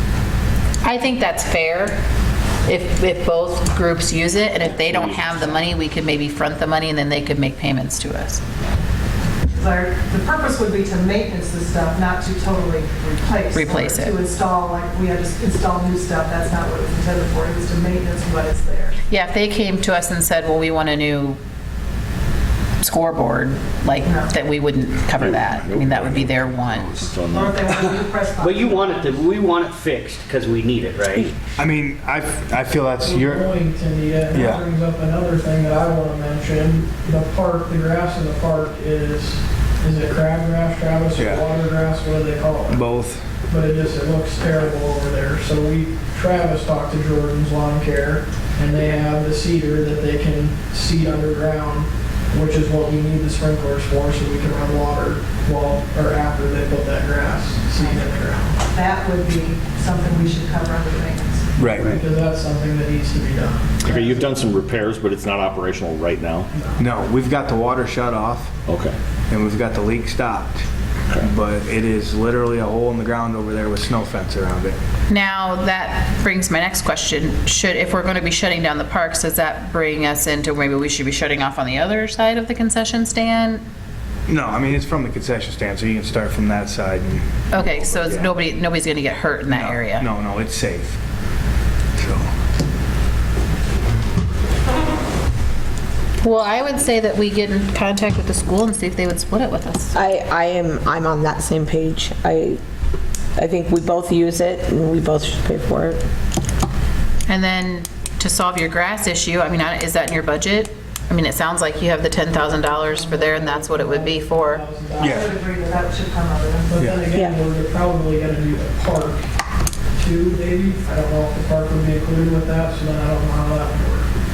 I think that's fair if, if both groups use it, and if they don't have the money, we could maybe front the money, and then they could make payments to us. Their- The purpose would be to maintenance the stuff, not to totally replace. Replace it. To install, like, we had to install new stuff, that's not what it was intended for, it was to maintenance what is there. Yeah, if they came to us and said, well, we want a new scoreboard, like, No. that we wouldn't cover that. I mean, that would be their one. Or if they want a new press box. But you want it to, we want it fixed because we need it, right? I mean, I, I feel that's Your your, point, and that Yeah. brings up another thing that I want to mention. The park, the grass in the park is, is it crabgrass, Travis, or Yeah. water grass, what do they call it? both. But it just, it looks terrible over there. So we, Travis talked to Jordan's Lawn Care, and they have the cedar that they can seed underground, which is what we need the sprinklers for, so we can run water while, or after they put that grass seed in the ground. That would be something we should cover under maintenance. Right. Because that's something that needs to be done. Okay, you've done some repairs, but it's not operational right now? No, we've got the water shut off Okay. and we've got the leak stopped. But it is literally a hole in the ground over there with snow fence around it. Now, that brings my next question. Should, if we're going to be shutting down the parks, does that bring us into maybe we should be shutting off on the other side of the concession stand? No, I mean, it's from the concession stand, so you can start from that side and. Okay, so it's- nobody, nobody's going to get hurt in that area? No, no, it's safe. So, Well, I would say that we get in contact with the school and see if they would split it with us. I, I am, I'm on that same page. I, I think we both use it and we both should pay for it. And then to solve your grass issue, I mean, I- is that in your budget? I mean, it sounds like you have the $10,000 for there and that's what it would be for. I would yeah, agree that that should come under them. But then again, we're probably gonna do the park too, maybe. I don't know if the park would be included with that, so then I don't know how that would work.